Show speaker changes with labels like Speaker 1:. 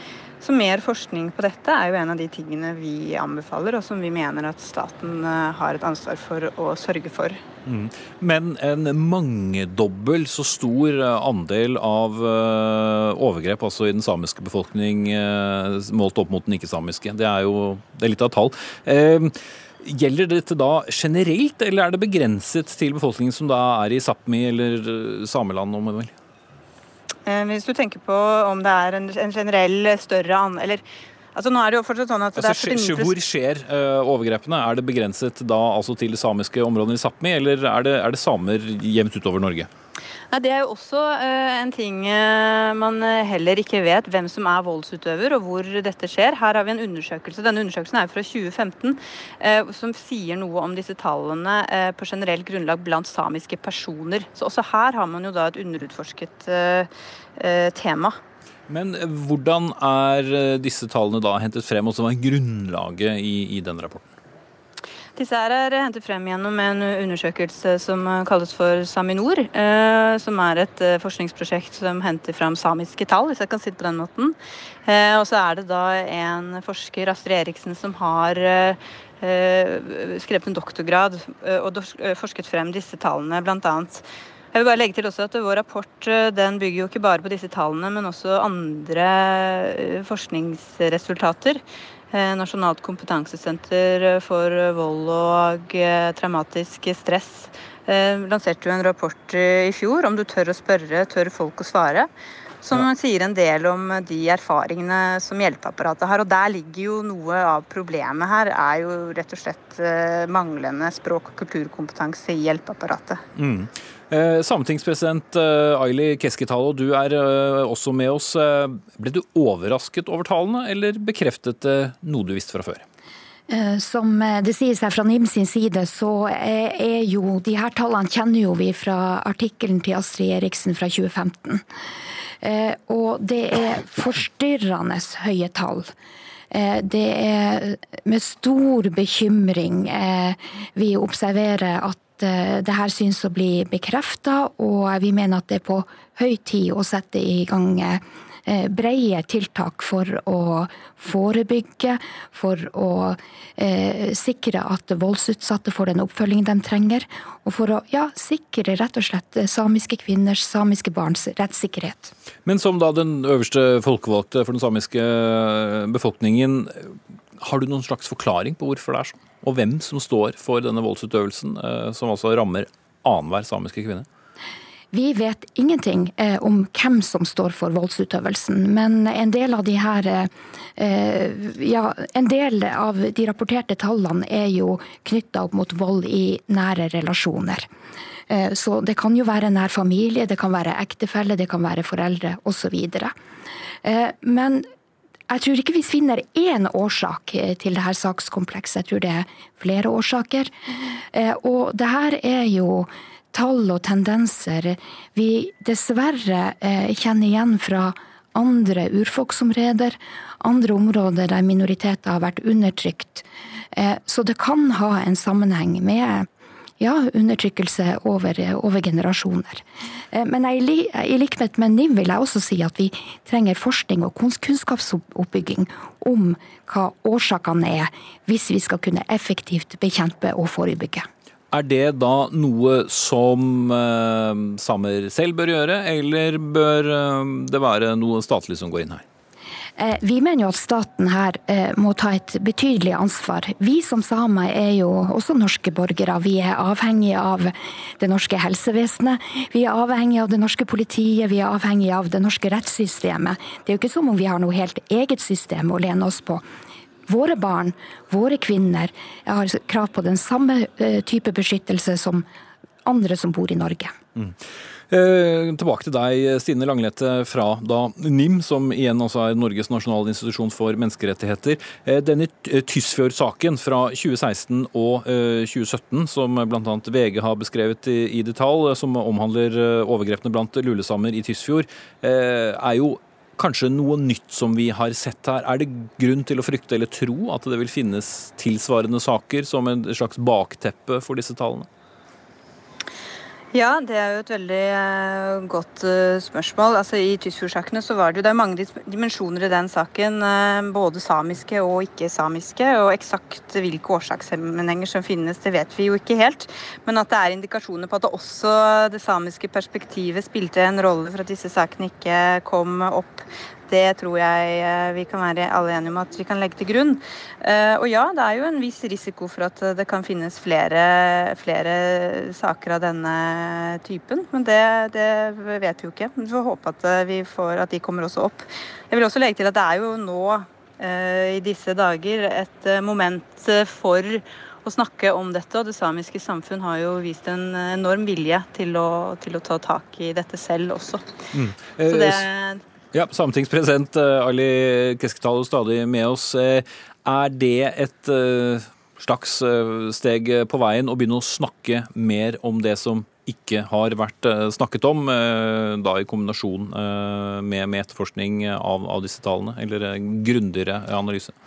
Speaker 1: Så mer forskning på dette er jo en av de tingene vi anbefaler, og som vi mener at staten eh, har et ansvar for å sørge for. Mm.
Speaker 2: Men en mangedobbel så stor eh, andel av eh, overgrep altså i den samiske befolkning målt opp mot den ikke-samiske, det er jo det er litt av et tall. Gjelder dette da generelt, eller er det begrenset til befolkningen som da er i Sápmi eller sameland? om man vil?
Speaker 1: Eh, hvis du tenker på om det er en, en generell større an... Eller Altså nå er det jo fortsatt sånn at det
Speaker 2: altså, er 49 Hvor skjer uh, overgrepene? Er det begrenset da altså til samiske områder i Sápmi, eller er det, er det samer jevnt utover Norge?
Speaker 1: Nei, Det er jo også uh, en ting uh, man heller ikke vet, hvem som er voldsutøver og hvor dette skjer. Her har vi en undersøkelse, denne undersøkelsen er fra 2015, uh, som sier noe om disse tallene på generelt grunnlag blant samiske personer. Så også her har man jo da et underutforsket tema.
Speaker 2: Men hvordan er disse tallene da hentet frem, og som er grunnlaget i, i den rapporten?
Speaker 1: Disse her er hentet frem gjennom en undersøkelse som kalles for Saminor. Eh, som er et eh, forskningsprosjekt som henter fram samiske tall, hvis jeg kan si det på den måten. Eh, og så er det da en forsker, Astrid Eriksen, som har skrevet en doktorgrad og forsket frem disse tallene, blant annet. Jeg vil bare legge til også at Vår rapport den bygger jo ikke bare på disse tallene, men også andre forskningsresultater. Eh, Nasjonalt kompetansesenter for vold og eh, traumatisk stress eh, lanserte jo en rapport i fjor om du tør å spørre, tør folk å svare. Som ja. sier en del om de erfaringene som hjelpeapparatet har. Og der ligger jo noe av problemet her, er jo rett og slett manglende språk- og kulturkompetanse i hjelpeapparatet. Mm.
Speaker 2: Eh, Sametingspresident eh, Aili Keskitalo, du er eh, også med oss. Ble du overrasket over tallene, eller bekreftet det noe du visste fra før?
Speaker 3: Som det sies her fra NIM sin side, så er jo de her tallene kjenner jo vi fra artikkelen til Astrid Eriksen fra 2015. Og det er forstyrrende høye tall. Det er med stor bekymring vi observerer at Eh, det her synes å bli bekrefta, og vi mener at det er på høy tid å sette i gang eh, eh, breie tiltak for å forebygge, for å eh, sikre at voldsutsatte får den oppfølgingen de trenger, og for å ja, sikre rett og slett samiske kvinners, samiske barns rettssikkerhet.
Speaker 2: Men som da den øverste folkevalgte for den samiske befolkningen, har du noen slags forklaring på hvorfor det er sånn? Og hvem som står for denne voldsutøvelsen, eh, som altså rammer annenhver samiske kvinne?
Speaker 3: Vi vet ingenting eh, om hvem som står for voldsutøvelsen, men en del av de her eh, ja, en del av de rapporterte tallene er jo knytta opp mot vold i nære relasjoner. Så det kan jo være nær familie, det kan være ektefelle, det kan være foreldre osv. Men jeg tror ikke vi finner én årsak eh, til dette sakskomplekset, jeg tror det er flere årsaker. Eh, og det her er jo tall og tendenser vi dessverre eh, kjenner igjen fra andre urfolksområder, andre områder der minoriteter har vært undertrykt. Så det kan ha en sammenheng med ja, undertrykkelse over, over generasjoner. Men jeg, i likhet med NIM vil jeg også si at vi trenger forskning og kunnskapsoppbygging om hva årsakene er, hvis vi skal kunne effektivt bekjempe og forebygge.
Speaker 2: Er det da noe som eh, samer selv bør gjøre, eller bør eh, det være noe statlig som går inn her?
Speaker 3: Eh, vi mener jo at staten her eh, må ta et betydelig ansvar. Vi som samer er jo også norske borgere. Vi er avhengige av det norske helsevesenet. Vi er avhengige av det norske politiet. Vi er avhengige av det norske rettssystemet. Det er jo ikke som om vi har noe helt eget system å lene oss på. Våre barn, våre kvinner, har krav på den samme eh, type beskyttelse som andre som bor i Norge. Mm.
Speaker 2: Eh, tilbake til deg, Stine Langlete fra da NIM, som igjen også er Norges nasjonale institusjon for menneskerettigheter. Eh, denne eh, Tysfjord-saken fra 2016 og 2017, som bl.a. VG har beskrevet i, detalj, som omhandler overgrepene blant lulesammer i Tysfjord, er jo kanskje noe nytt som vi har sett her. Er det grunn til å frykte eller tro at det vil finnes tilsvarende saker som en slags bakteppe for disse tallene?
Speaker 1: Ja, det er jo et veldig uh, godt uh, spørsmål. Altså, I Tysfjord-sakene så var det jo det er mange dimensjoner i den saken. Uh, både samiske og ikke-samiske. Og eksakt hvilke årsakssammenhenger som finnes, det vet vi jo ikke helt. Men at det er indikasjoner på at det også det samiske perspektivet spilte en rolle for at disse sakene ikke kom opp det tror jeg eh, vi kan være alle enige om at vi kan legge til grunn. Eh, og ja, det er jo en viss risiko for at det kan finnes flere, flere saker av denne typen. Men det, det, vet vi jo ikke. Vi får håpe at, eh, vi får, at de kommer også opp. Jeg vil også legge til at det er jo nå i disse dager et moment for å snakke om dette. Og det samiske samfunn har jo vist en enorm vilje til å, til å ta tak i dette selv også. Mm. Så det,
Speaker 2: ja, Sametingspresident eh, Ali Keskitalo stadig med oss. Eh, er det et eh, slags steg på veien å begynne å snakke mer om det som ikke har vært snakket om, da i kombinasjon med, etterforskning av, av, disse tallene, eller grundigere analyse?